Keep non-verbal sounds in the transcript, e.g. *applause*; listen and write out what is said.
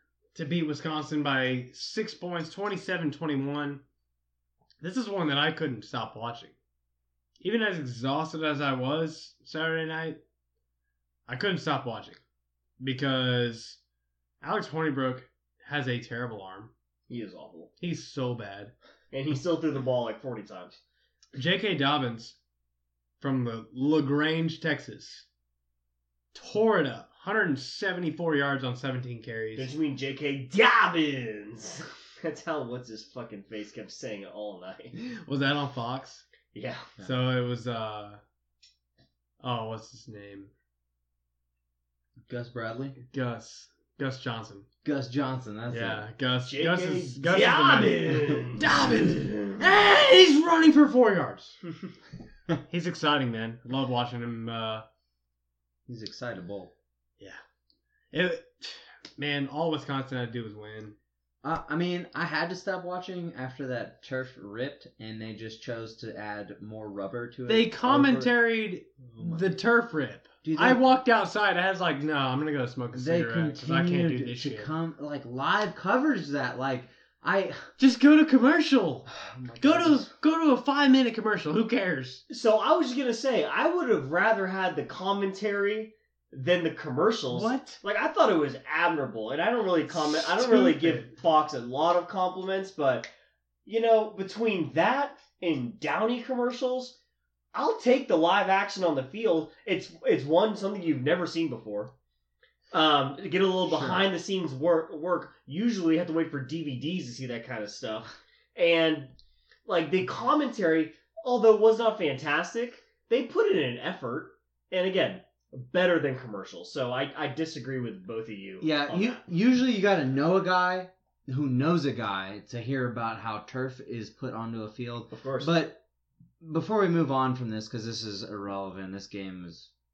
to beat Wisconsin by six points, 27 21. This is one that I couldn't stop watching. Even as exhausted as I was Saturday night, I couldn't stop watching because Alex Hornibrook has a terrible arm. He is awful. He's so bad. And he still threw the ball like 40 times. J.K. Dobbins from the LaGrange, Texas, tore it up. 174 yards on 17 carries. Don't you mean J.K. Dobbins? *laughs* That's how what's his fucking face kept saying it all night. *laughs* Was that on Fox? Yeah. So it was uh oh, what's his name? Gus Bradley, Gus. Gus Johnson. Gus Johnson. That's yeah, it. Gus. J.K. Gus is Gus is the man. Dobbins. Dobbins. Hey, he's running for four yards. *laughs* he's exciting, man. I love watching him. Uh, He's excitable. It, man, all Wisconsin had to do was win. Uh, I mean, I had to stop watching after that turf ripped, and they just chose to add more rubber to it. They over- commentaried Oh the turf rip. Dude, I walked outside. I was like, no, I'm gonna go smoke a They cigarette because I can't do continued this to shit. come like live coverage that like I *sighs* Just go to commercial. *sighs* oh Go goodness. to go to a five minute commercial. Who cares? So I was just gonna say, I would have rather had the commentary than the commercials. What? Like I thought it was admirable, and I don't really comment. I don't really give Fox a lot of compliments, but you know, between that and Downy commercials, I'll take the live action on the field. It's it's one something you've never seen before. Um, to get a little Sure. behind the scenes work work. Usually, you have to wait for DVDs to see that kind of stuff, and like the commentary, although it was not fantastic, they put in an effort. And again, better than commercials. So I, I disagree with both of you. Yeah, you that. usually you got to know a guy who knows a guy to hear about how turf is put onto a field. of course. But before we move on from this, because this is irrelevant, this game is,